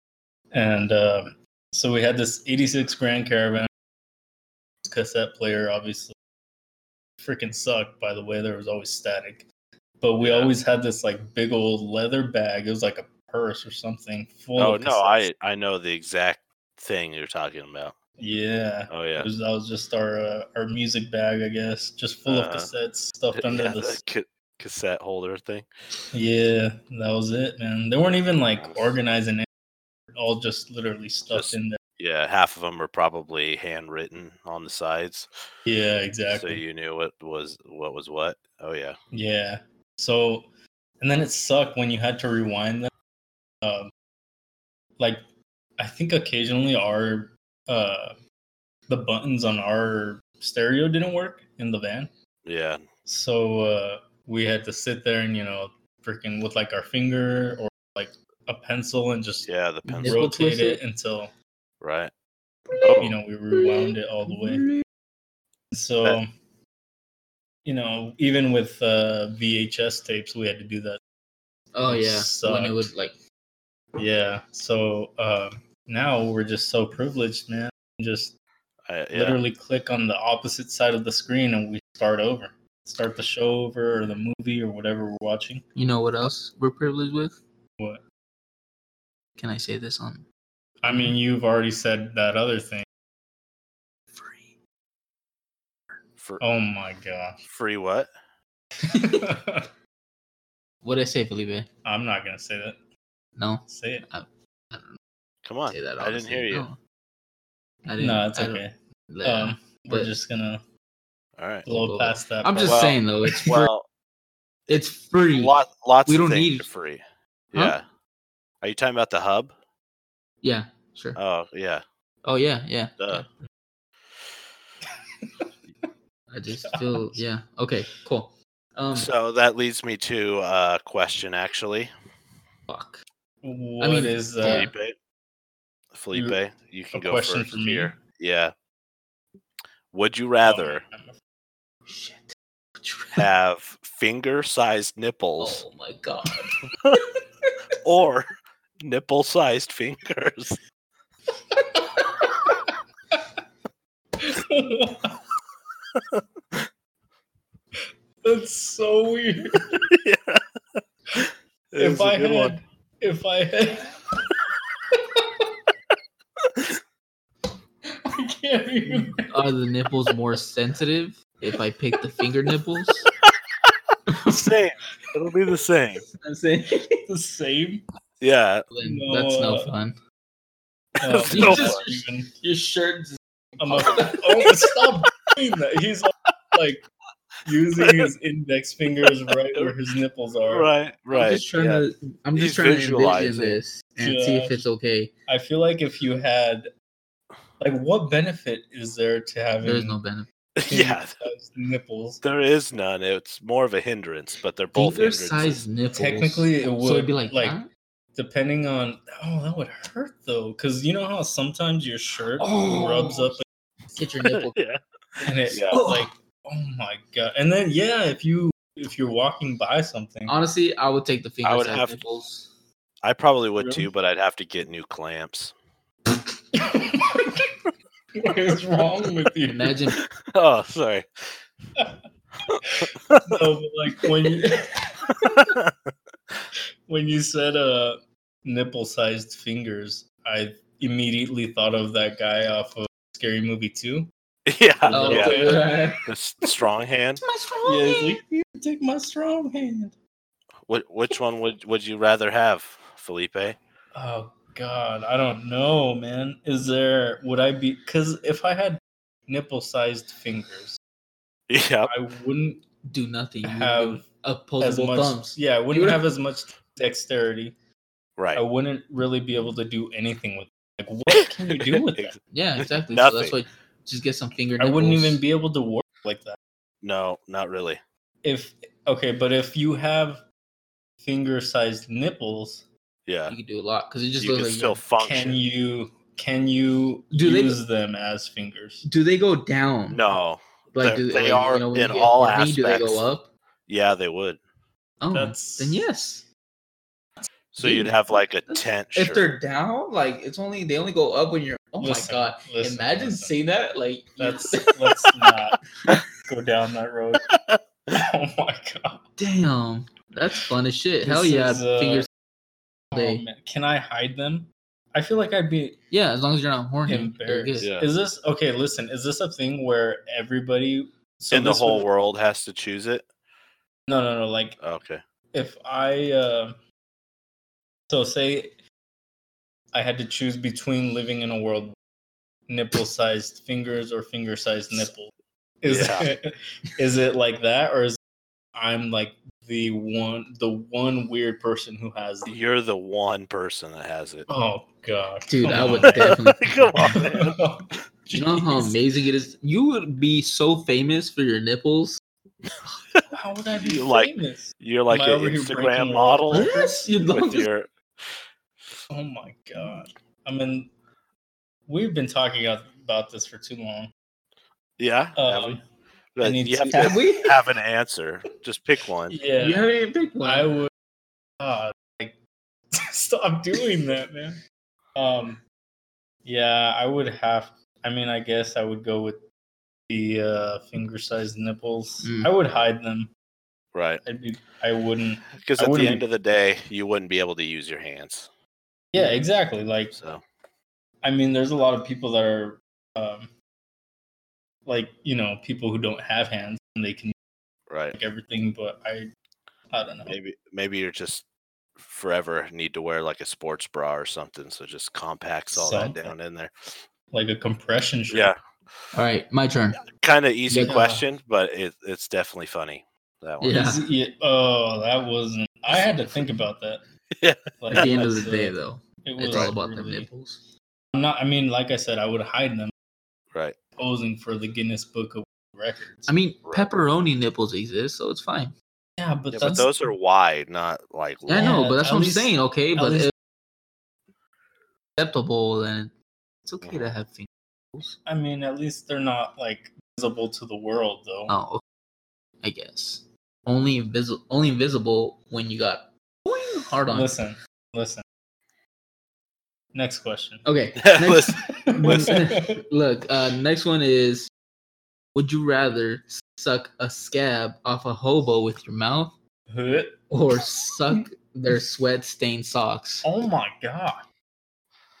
and um, so we had this '86 Grand Caravan cassette player, obviously. Freaking sucked, by the way. There was always static, but we Yeah. always had this like big old leather bag. It was like a purse or something full. Oh, of no, cassettes. I, I know the exact thing you're talking about. Yeah. Oh, It yeah. was, that was just our uh, our music bag, I guess, just full Uh-huh. of cassettes stuffed under Yeah, the. the s- ca- cassette holder thing. Yeah, that was it, man. They weren't even like organizing it; all just literally stuffed Just- in there. Yeah, half of them are probably handwritten on the sides, Yeah, so exactly. you knew what was what was what. Oh yeah, yeah. So, and then it sucked when you had to rewind them. Um, like, I think occasionally our uh, the buttons on our stereo didn't work in the van. yeah, So uh, we had to sit there and you know, freaking with like our finger or like a pencil and just yeah. The Nip- pencil, Nipple rotate twist it it? until right? you Oh, know we rewound it all the Mm-hmm. way. So That- you know, even with uh, VHS tapes, we had to do that. Oh It yeah. When it sucked. would like Yeah. So uh, now we're just so privileged, man. Just I, yeah. literally click on the opposite side of the screen and we start over, start the show over or the movie or whatever we're watching. you know what else we're privileged with? What? Can I say this on I mean, you've already said that other thing. free? For, Oh my gosh. Free what? What did I say, Felipe? I'm not gonna say that. No, Say it. I don't Come on. say that. I didn't honestly. hear you. No. I didn't. No, it's I don't- okay. yeah. Um, we're but- just gonna All right. Well, blow past that. I'm part. just Well- saying though, it's free. Well, it's free. lot, lots We of don't things need- are free. Huh? Yeah. Are you talking about the hub? Yeah, sure. Oh, yeah. oh yeah, yeah. Duh. I just feel yeah. Okay, cool. Um, So that leads me to a question, actually. fuck. What mean, is, yeah. uh, Felipe, Felipe, you can a go question first for me? here. Yeah. Would Oh you rather Shit. have finger-sized nipples Oh my god. Oh. or nipple-sized fingers? That's so weird. yeah. It was if a I good had, one. if I had, I can't even. Are the nipples more sensitive if I pick the finger nipples? same. It'll be the same. I'm saying The same. Yeah. then that's no No, uh, fun. Oh, It's you no just- fun. even- Your shirt. I'm like, oh, stop doing that. He's like using his index fingers right where his nipples are. Right. Right. I'm just trying yeah. to. I'm just He's trying to envision visualizing. this and see if it's okay. I feel like if you had, like, what benefit is there to having There's no benefit. yeah. finger-sized nipples? There is none. It's more of a hindrance, but they're both Finger hindrances. sized nipples. Technically, it would so it'd be like, huh? depending on. Oh, that would hurt though, because you know how sometimes your shirt Oh. rubs up get your nipple. yeah. and it Yeah. like, oh my god! And then yeah, if you if you're walking by something, Honestly, I would take the finger would sized have- nipples. I probably would Really? too, but I'd have to get new clamps. what is wrong with you? Imagine Oh, sorry. No, but, like when you when you said uh nipple sized fingers, I immediately thought of that guy off of Scary Movie Two. yeah. Oh, yeah. okay. The s- strong hand. my Yeah, he's like, you take my strong hand. What? Which one would would you rather have, Felipe? Oh God, I don't know, man. Is there would I be? Because if I had nipple-sized fingers, Yeah. I wouldn't do nothing. You have have as opposable much. thumbs. Yeah, I You wouldn't would- have as much dexterity. I Right. wouldn't really be able to do anything with. Like, what can you do with that? Ex- Yeah, exactly. So that's Nothing. why just get some finger. I wouldn't nipples. even be able to work like that. No, not really. If okay, but if you have finger-sized nipples, Yeah. You could do a lot because it just You looks can like. still can function. you can you Do they- use them as fingers? do they go down? No. like They- do, they like, are you know, when you in get all horny, Do they aspects. go up? Yeah, they would. Oh, That's- then yes. So Dude, you'd have like a that's- tent. If shirt. they're down, like it's only they only go up when you're. Oh Listen, my god! listen, Imagine listen. seeing that. Like That's let's not go down that road. Oh my god! damn, that's fun as shit. Hell This yeah, is, uh, fingers. Oh, They- man. Can I hide them? I feel like I'd be Yeah, as long as you're not horny. they're good. embarrassed. Yeah. Is this okay? Listen, is this a thing where everybody so and the this whole would- world has to choose it. No, no, no. Like Okay. if I uh, so say I had to choose between living in a world with nipple-sized fingers or finger-sized nipple. Is Yeah. it, is it like that, or is I'm like the one the one weird person who has? The, You're the one person that has it. oh God, Dude, come I would on. definitely. Come on, man. You know how Jeez. amazing it is. You would be so famous for your nipples. How would I be You like- famous? You're like Am I an over here Instagram breaking model rules? Yes, you'd with love it. your Oh my God! I mean, we've been talking about- about this for too long. yeah. have Um, we? But need you to- have Have to we? have an answer. Just pick one. yeah, You haven't even picked one. I would God, like stop doing that, man. Um yeah, I would have I mean I guess I would go with the uh finger sized nipples. Mm. I would hide them. Right. I'd be I wouldn't Because I at the wouldn't- end of the day, you wouldn't be able to use your hands. Yeah, exactly. Like So I mean there's a lot of people that are um like, you know, people who don't have hands and they can right. like everything, but I I don't know. Maybe maybe you're just forever need to wear like a sports bra or something, so just compacts all Something. that down in there. Like a compression shirt. Yeah, All right, my turn. kind of easy Yeah. question, but it, it's definitely funny that one. Yeah. Is it- yeah, Oh, that wasn't. I had to think about that. Yeah. At the end of that's, the uh, day, though, it it's was all about the really- nipples. I'm not. I mean, like I said, I would hide them Right. posing for the Guinness Book of Records. I mean, pepperoni nipples exist, so it's fine. yeah, but, Yeah, but that's, those are wide, not like I long. know, Yeah, but that's at what I'm least- saying. Okay, at but least- it's acceptable, and it's okay to have fingers. I mean, at least they're not like visible to the world, though. Oh, okay. I guess only invisible, only invisible when you got boing, hard on. Listen, listen. Next question. Okay. Listen, Oh, listen. Look, uh, next one is: Would you rather suck a scab off a hobo with your mouth, or suck their sweat-stained socks? oh my god!